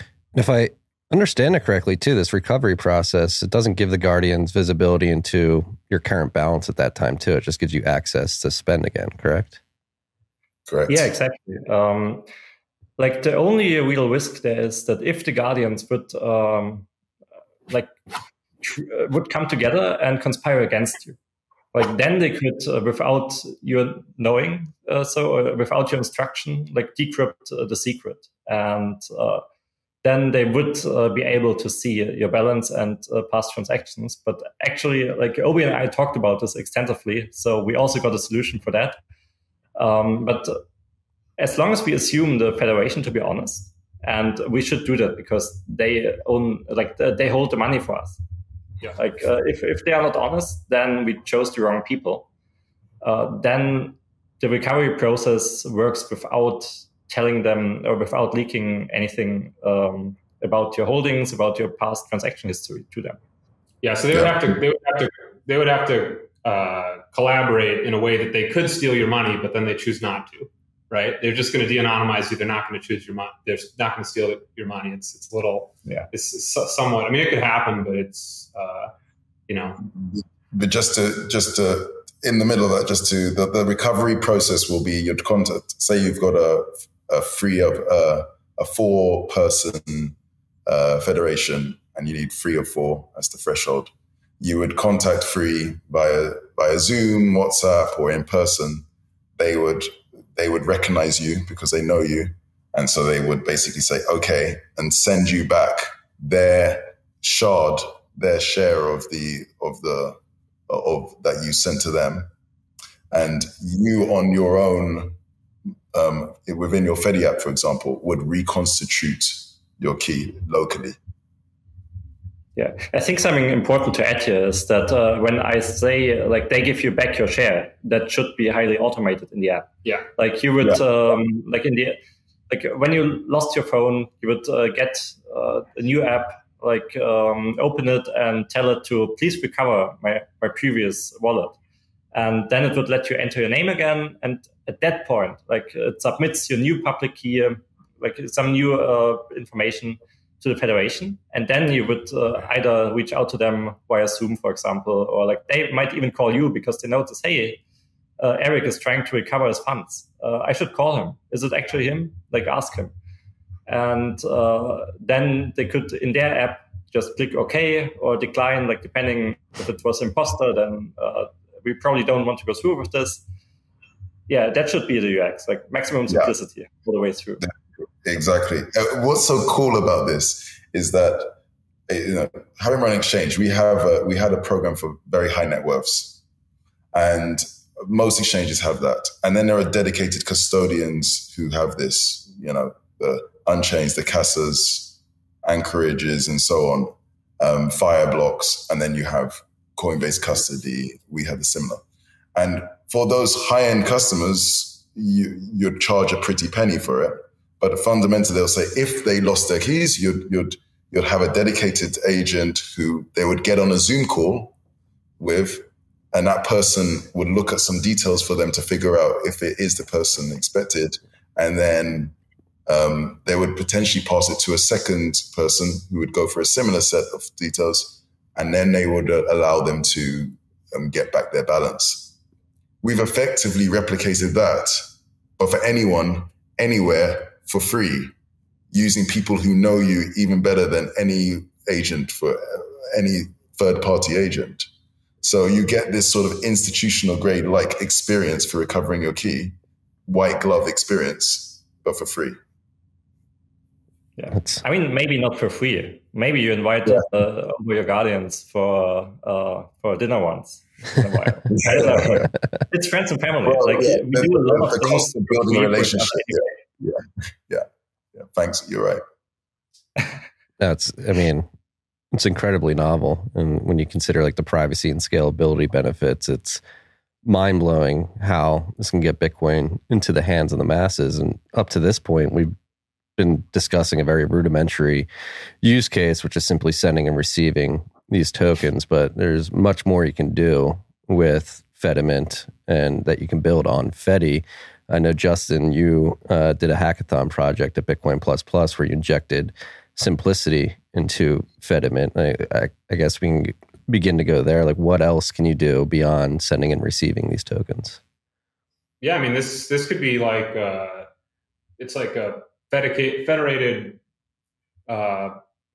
if I understand it correctly, too, this recovery process, it doesn't give the guardians visibility into your current balance at that time, too. It just gives you access to spend again, correct? Correct. Yeah, exactly. Um, like the only real risk there is that if the guardians would um, like tr- uh, would come together and conspire against you, like then they could, uh, without your knowing, uh, so uh, without your instruction, like decrypt uh, the secret, and uh, then they would uh, be able to see your balance and past transactions. But actually, like Obi and I talked about this extensively, so we also got a solution for that. Um, but as long as we assume the federation to be honest, and we should do that because they own, like they hold the money for us. Yeah. Like uh, if if they are not honest, then we chose the wrong people. Uh, then the recovery process works without telling them or without leaking anything um, about your holdings, about your past transaction history to them. Yeah, so they would have to they would have to they would have to uh, collaborate in a way that they could steal your money, but then they choose not to. Right? They're just going to de-anonymize you. They're not going to choose your money. They're not going to steal your money. It's it's little Yeah. It's, it's somewhat. I mean, it could happen, but it's uh, you know But just to just to in the middle of that, just to the, the recovery process will be you'd contact. Say you've got a a free of uh, a four person uh, federation, and you need three or four. as the threshold. You would contact free via via Zoom, WhatsApp, or in person. They would they would recognize you because they know you, and so they would basically say okay and send you back their shard, their share of the of the of that you sent to them, and you on your own um, within your Fedi app, for example, would reconstitute your key locally. Yeah, I think something important to add here is that uh, when I say like they give you back your share, that should be highly automated in the app. yeah. Like you would um, like in the like when you lost your phone, you would uh, get uh, a new app, like um, open it and tell it to please recover my my previous wallet, and then it would let you enter your name again. And at that point, like it submits your new public key, like some new uh, information to the federation, and then you would uh, either reach out to them via Zoom, for example, or like they might even call you because they notice, hey, uh, Eric is trying to recover his funds. Uh, I should call him. Is it actually him? Like ask him. And uh, then they could, in their app, just click OK or decline, like depending if it was imposter, then uh, we probably don't want to go through with this. Yeah, that should be the UX, like maximum simplicity yeah. all the way through. Exactly. Uh, what's so cool about this is that uh, you know, having run exchange, we have a, we had a program for very high net worths, and most exchanges have that. And then there are dedicated custodians who have this, you know, the Unchains, the Casas, Anchorages, and so on, um, Fireblocks, and then you have Coinbase custody. We have the similar. And for those high end customers, you, you'd charge a pretty penny for it. But fundamentally, they'll say if they lost their keys, you'd, you'd, you'd have a dedicated agent who they would get on a Zoom call with and that person would look at some details for them to figure out if it is the person expected. And then um, they would potentially pass it to a second person who would go for a similar set of details and then they would uh, allow them to um, get back their balance. We've effectively replicated that but for anyone anywhere for free using people who know you even better than any agent for uh, any third party agent so you get this sort of institutional grade like experience for recovering your key, white glove experience, but for free. Yeah, That's... I mean, maybe not for free. Maybe you invite yeah. uh, your guardians for uh, for dinner once. it's friends and family. Well, like yeah, we the, do a lot the, of the cost of building a relationship. Yeah. yeah, yeah. Thanks. You're right. That's. I mean, it's incredibly novel. And when you consider like the privacy and scalability benefits, it's mind blowing how this can get Bitcoin into the hands of the masses. And up to this point, we've been discussing a very rudimentary use case, which is simply sending and receiving these tokens. But there's much more you can do with Fedimint and that you can build on Fedi. I know Justin, you uh, did a hackathon project at Bitcoin Plus Plus where you injected simplicity into Fedimint. I, I, I guess we can begin to go there. Like, what else can you do beyond sending and receiving these tokens? Yeah, I mean this this could be like uh, it's like a federated uh,